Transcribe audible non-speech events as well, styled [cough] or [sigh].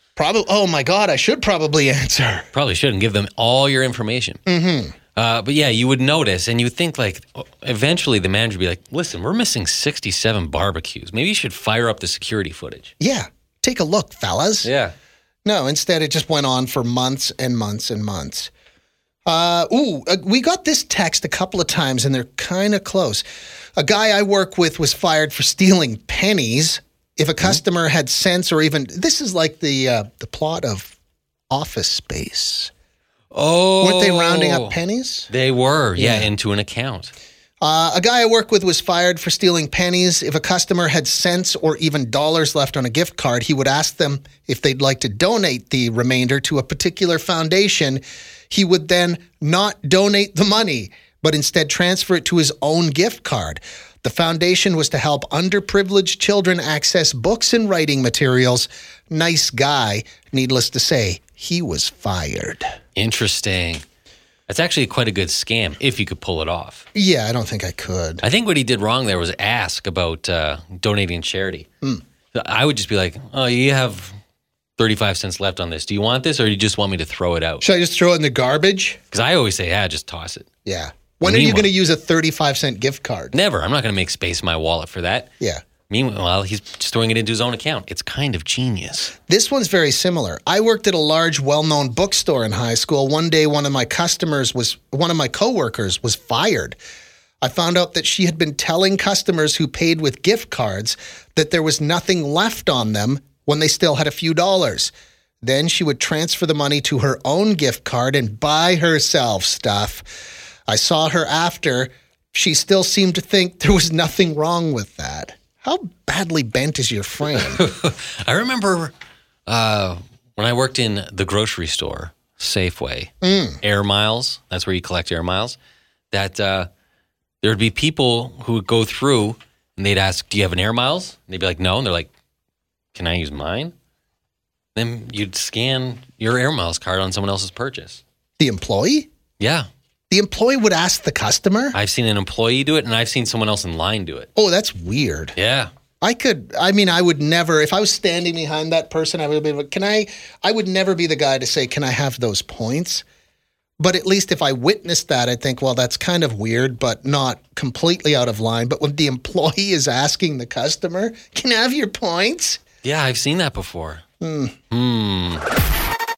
Probably. [laughs] Oh my God, I should probably answer. Mm-hmm. Probably shouldn't give them all your information. Uh, but yeah, you would notice, and you would think like eventually the manager would be like, "Listen, we're missing sixty-seven barbecues. Maybe you should fire up the security footage." Yeah. Take a look, fellas. Yeah, No, instead it just went on for months and months and months. Uh, ooh, uh, we got this text a couple of times and they're kind of close. A guy I work with was fired for stealing pennies. If a customer had sense or even this is like the uh, the plot of Office Space. Oh, Weren't they rounding up pennies? They were, yeah, Yeah. into an account. Uh, a guy I work with was fired for stealing pennies. If a customer had cents or even dollars left on a gift card, he would ask them if they'd like to donate the remainder to a particular foundation. He would then not donate the money, but instead transfer it to his own gift card. The foundation was to help underprivileged children access books and writing materials. Nice guy. Needless to say, he was fired. Interesting. That's actually quite a good scam if you could pull it off. Yeah, I don't think I could. I think what he did wrong there was ask about uh, donating to charity. I would just be like, "Oh, you have thirty-five cents left on this. Do you want this, or you just want me to throw it out?" Should I just throw it in the garbage? Because I always say, "Yeah, just toss it." Yeah. When are you Meanwhile- going to use a 35 cent gift card? Never. I'm not going to make space in my wallet for that. Yeah. Meanwhile, he's just throwing it into his own account. It's kind of genius. This one's very similar. I worked at a large, well-known bookstore in high school. One day one of my customers was one of my coworkers was fired. I found out that she had been telling customers who paid with gift cards that there was nothing left on them when they still had a few dollars. Then she would transfer the money to her own gift card and buy herself stuff. I saw her after. She still seemed to think there was nothing wrong with that. How badly bent is your frame? I remember uh, when I worked in the grocery store, Safeway, Air Miles. That's where you collect Air Miles. That uh, there would be people who would go through and they'd ask, "Do you have an Air Miles?" And they'd be like, "No," and they're like, "Can I use mine?" Then you'd scan your Air Miles card on someone else's purchase. the employee? Yeah, The employee would ask the customer? I've seen an employee do it, and I've seen someone else in line do it. oh, that's weird. Yeah. I could, I mean, I would never, if I was standing behind that person, I would be like, can I, I would never be the guy to say, can I have those points? But at least if I witnessed that, I'd think, well, that's kind of weird, but not completely out of line. But when the [laughs] employee is asking the customer, can I have your points? Yeah, I've seen that before. You're